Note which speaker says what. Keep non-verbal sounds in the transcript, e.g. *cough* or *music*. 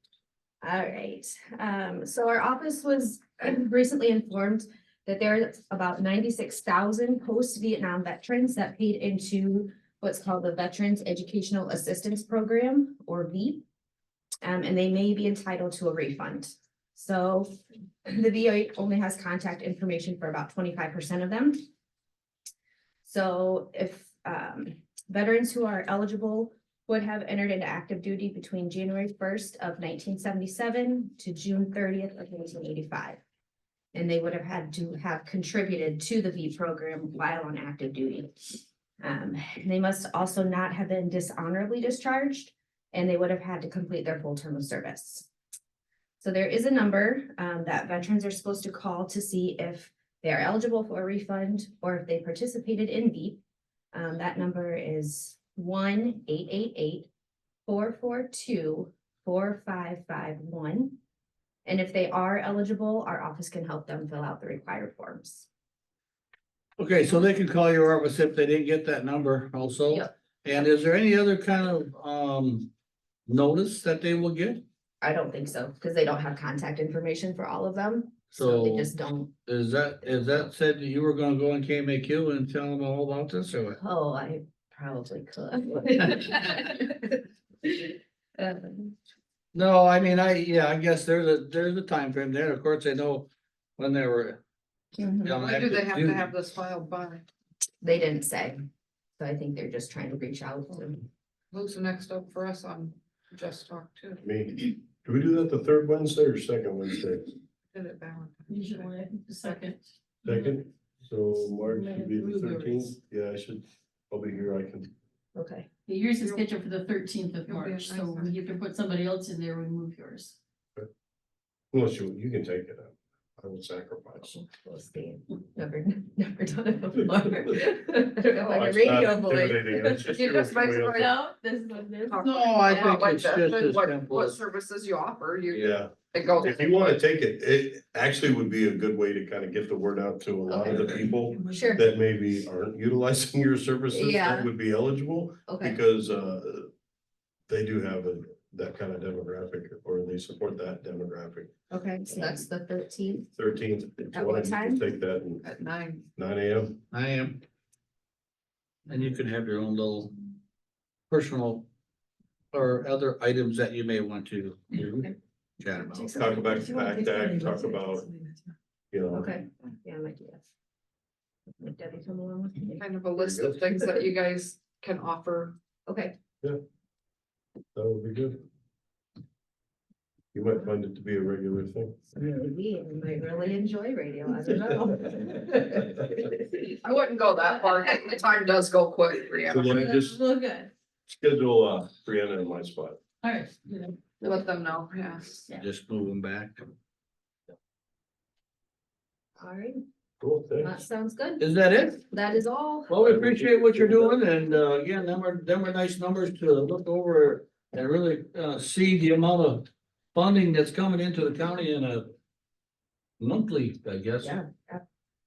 Speaker 1: All right, um, so our office was *clears throat* recently informed that there are about ninety-six thousand post-Vietnam veterans that paid into what's called the Veterans Educational Assistance Program, or VEAP. Um, and they may be entitled to a refund. So the VA only has contact information for about twenty-five percent of them. So if, um, veterans who are eligible would have entered into active duty between January first of nineteen seventy-seven to June thirtieth of nineteen eighty-five. And they would have had to have contributed to the V program while on active duty. Um, they must also not have been dishonorably discharged, and they would have had to complete their full term of service. So there is a number, um, that veterans are supposed to call to see if they are eligible for a refund or if they participated in V. Um, that
Speaker 2: Mm-hmm.
Speaker 1: number is one eight eight eight four four two four five five one. And if they are eligible, our office can help them fill out the required forms.
Speaker 3: Okay, so they could call your office if they didn't get that number also.
Speaker 1: Yep.
Speaker 3: And is there any other kind of, um, notice that they will get?
Speaker 1: I don't think so, because they don't have contact information for all of them, so they
Speaker 3: So-
Speaker 1: just don't.
Speaker 3: Is that, is that said that you were gonna go on KMAQ and tell them all about this or what?
Speaker 1: Oh, I probably
Speaker 2: *laughs*
Speaker 1: could. Um,
Speaker 3: No, I mean, I, yeah, I guess there's a, there's a time frame there. Of course, I know when they were.
Speaker 1: mhm.
Speaker 3: on
Speaker 4: When do they
Speaker 3: active
Speaker 4: have to
Speaker 3: duty.
Speaker 4: have this filed by?
Speaker 1: They didn't say, so I think they're just trying to reach out to.
Speaker 4: Who's the next up for us on Just Talk Two?
Speaker 2: Me, do we do that the third Wednesday or second Wednesday?
Speaker 4: Did it Valentine's Day?
Speaker 5: Usually, the second.
Speaker 2: Second, so March
Speaker 5: Maybe
Speaker 2: would be the
Speaker 5: move yours.
Speaker 2: thirteenth, yeah, I should, I'll be here, I can,
Speaker 1: Okay.
Speaker 5: The Yours is scheduled for the thirteenth of
Speaker 4: You'll be
Speaker 5: March,
Speaker 4: on
Speaker 5: so
Speaker 4: my
Speaker 5: we have to put somebody else in there, we move yours.
Speaker 2: unless you, you can take it up, I will sacrifice.
Speaker 1: We'll see. Never, *laughs* never done it before. *laughs* I don't know, Oh, like a
Speaker 2: It's
Speaker 1: radio
Speaker 2: not
Speaker 1: voice.
Speaker 2: intimidating,
Speaker 1: *laughs*
Speaker 2: it's just
Speaker 4: You
Speaker 2: doing
Speaker 4: just makes it right.
Speaker 2: somebody else-
Speaker 5: No, this is what it is.
Speaker 3: No, I
Speaker 4: Not
Speaker 3: think
Speaker 4: like
Speaker 3: it's
Speaker 4: that,
Speaker 3: just
Speaker 4: then
Speaker 3: as
Speaker 4: what-
Speaker 3: simple
Speaker 4: What
Speaker 3: as-
Speaker 4: services you offer, you,
Speaker 2: Yeah,
Speaker 4: it goes.
Speaker 2: if you wanna take it, it actually would be a good way to kind of get the word out to a lot of the people
Speaker 1: Sure,
Speaker 2: that maybe aren't utilizing your services,
Speaker 1: Yeah.
Speaker 2: that would be eligible.
Speaker 1: okay,
Speaker 2: Because uh, they do have a- that kind of demographic, or they support that demographic.
Speaker 1: okay, so that's the thirteenth.
Speaker 2: Thirteenth, if
Speaker 1: At
Speaker 2: you want
Speaker 1: what time?
Speaker 2: to take that and
Speaker 4: At nine,
Speaker 2: nine AM,
Speaker 3: I am. And you can have your own little personal or other items that you may want to chat about.
Speaker 2: talk about the PACT Act, talk about, you know.
Speaker 1: Okay, yeah, I might do that. Let Debbie come along with me.
Speaker 4: kind of a list of things that you guys can offer.
Speaker 1: Okay,
Speaker 2: That would be good. You might find it to be a regular thing.
Speaker 1: maybe I might really enjoy radio, I don't know.
Speaker 3: *laughs*
Speaker 4: I wouldn't go that *laughs* far, the time does go quick,
Speaker 2: So
Speaker 4: Brianna,
Speaker 2: then I just
Speaker 5: Well, good,
Speaker 2: schedule uh, Brianna in my spot.
Speaker 5: all right, you know,
Speaker 4: let them know, yeah.
Speaker 3: Just move them back.
Speaker 1: All right,
Speaker 2: Cool,
Speaker 1: that
Speaker 2: thanks.
Speaker 1: sounds good.
Speaker 3: Is that it?
Speaker 1: That is all.
Speaker 3: Well, we appreciate what you're doing and uh, again, them are, them are nice numbers to look over and really uh, see the amount of funding that's coming into the county in a monthly, I guess.
Speaker 1: Yeah.